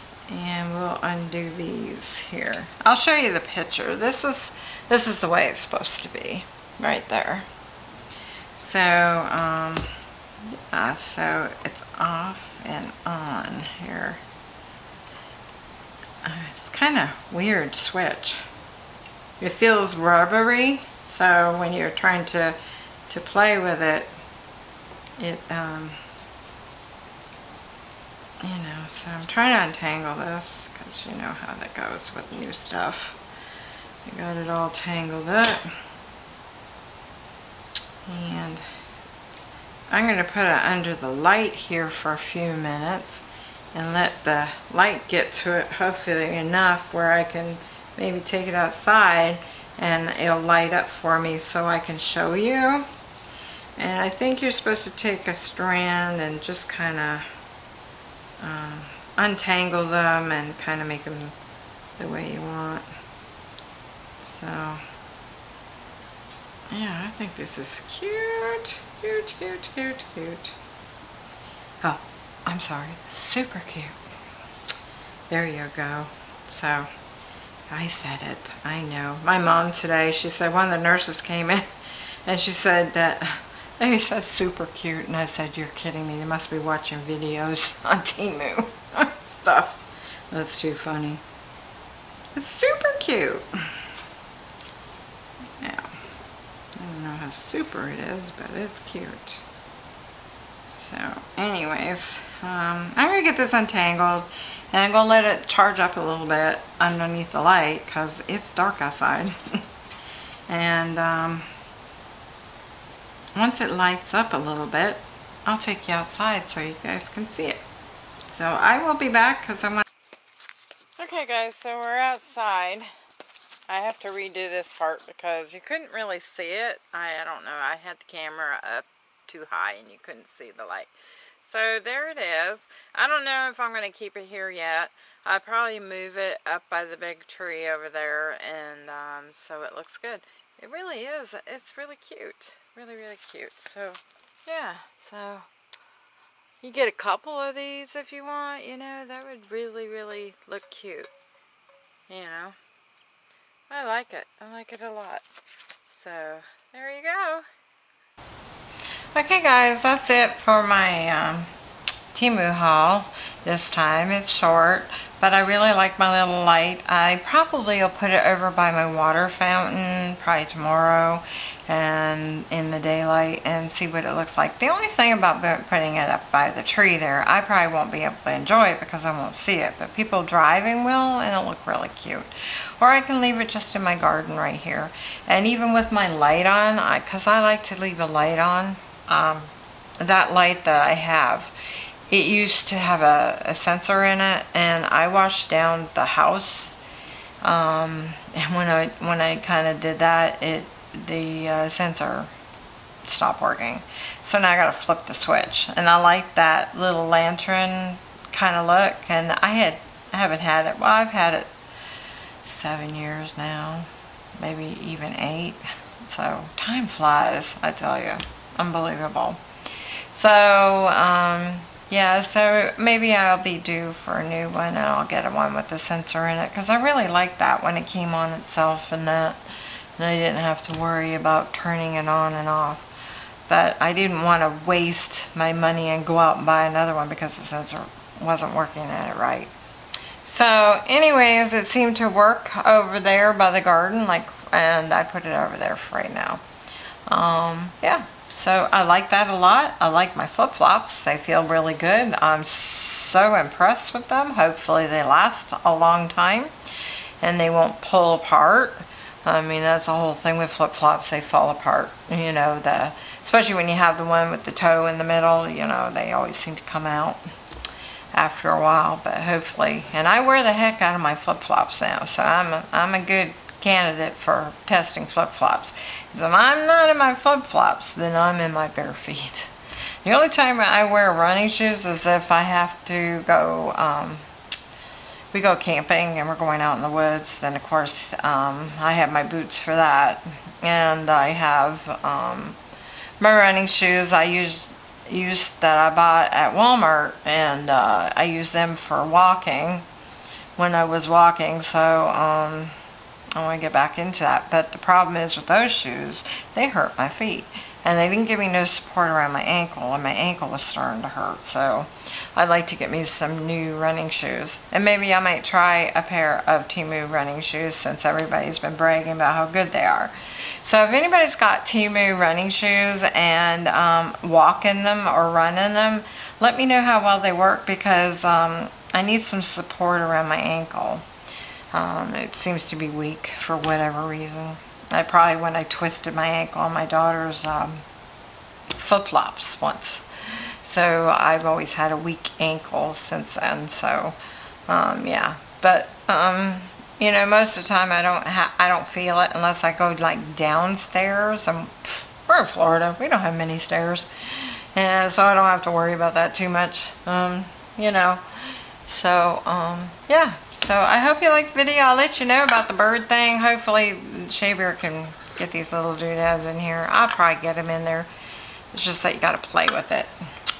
and we'll undo these here. I'll show you the picture. This is this is the way it's supposed to be, right there. So, um, yeah, so it's off and on here. Uh, it's kind of weird switch. It feels rubbery, so when you're trying to to play with it, it um, you know, so I'm trying to untangle this because you know how that goes with new stuff. I got it all tangled up. And I'm going to put it under the light here for a few minutes and let the light get to it hopefully enough where I can maybe take it outside and it'll light up for me so I can show you. And I think you're supposed to take a strand and just kind of uh, untangle them and kind of make them the way you want. So, yeah, I think this is cute. Cute, cute, cute, cute. Oh, I'm sorry. Super cute. There you go. So, I said it. I know. My mom today, she said one of the nurses came in and she said that he said super cute, and I said, you're kidding me. You must be watching videos on Temu stuff. That's too funny. It's super cute. Yeah. I don't know how super it is, but it's cute. So, anyways, um, I'm going to get this untangled, and I'm going to let it charge up a little bit underneath the light, because it's dark outside. and, um, once it lights up a little bit, I'll take you outside so you guys can see it. So I will be back because I want... Okay guys, so we're outside. I have to redo this part because you couldn't really see it. I, I don't know, I had the camera up too high and you couldn't see the light. So there it is. I don't know if I'm going to keep it here yet. I'll probably move it up by the big tree over there and um, so it looks good. It really is. It's really cute. Really, really cute. So, yeah. So, you get a couple of these if you want, you know. That would really, really look cute. You know. I like it. I like it a lot. So, there you go. Okay, guys. That's it for my um, Temu haul this time. It's short. But I really like my little light. I probably will put it over by my water fountain probably tomorrow and in the daylight and see what it looks like. The only thing about putting it up by the tree there, I probably won't be able to enjoy it because I won't see it, but people driving will and it'll look really cute. Or I can leave it just in my garden right here. And even with my light on, because I, I, like to leave a light on, um, that light that I have, it used to have a, a sensor in it and I washed down the house um, and when I when I kind of did that it the uh, sensor stopped working so now I gotta flip the switch and I like that little lantern kind of look and I had I haven't had it well I've had it seven years now maybe even eight. So time flies, I tell you. Unbelievable. So, um, yeah, so maybe I'll be due for a new one and I'll get a one with the sensor in it because I really like that when it came on itself and that. And I didn't have to worry about turning it on and off. But I didn't want to waste my money and go out and buy another one because the sensor wasn't working at it right. So anyways, it seemed to work over there by the garden, like, and I put it over there for right now. Um, yeah, so I like that a lot. I like my flip-flops. They feel really good. I'm so impressed with them. Hopefully they last a long time and they won't pull apart. I mean, that's the whole thing with flip-flops. They fall apart. You know, the especially when you have the one with the toe in the middle, you know, they always seem to come out after a while, but hopefully, and I wear the heck out of my flip-flops now, so I'm a, I'm a good candidate for testing flip-flops. If I'm not in my flip-flops, then I'm in my bare feet. The only time I wear running shoes is if I have to go, um, we go camping and we're going out in the woods, then of course um, I have my boots for that. And I have um, my running shoes. I use use that I bought at Walmart and uh, I use them for walking when I was walking so um, I want to get back into that but the problem is with those shoes they hurt my feet. And they didn't give me no support around my ankle and my ankle was starting to hurt so I'd like to get me some new running shoes. And maybe I might try a pair of Temu running shoes since everybody's been bragging about how good they are. So if anybody's got Temu running shoes and um, walk in them or run in them let me know how well they work because um, I need some support around my ankle um, it seems to be weak for whatever reason I probably when I twisted my ankle on my daughter's um, flip-flops once. So I've always had a weak ankle since then. So um, yeah, but um, you know, most of the time I don't I don't feel it unless I go like downstairs. I'm, we're in Florida. We don't have many stairs, and so I don't have to worry about that too much. Um, you know, so um, yeah. So I hope you like the video. I'll let you know about the bird thing. Hopefully Shea Bear can get these little doodads in here. I'll probably get them in there. It's just that you got to play with it.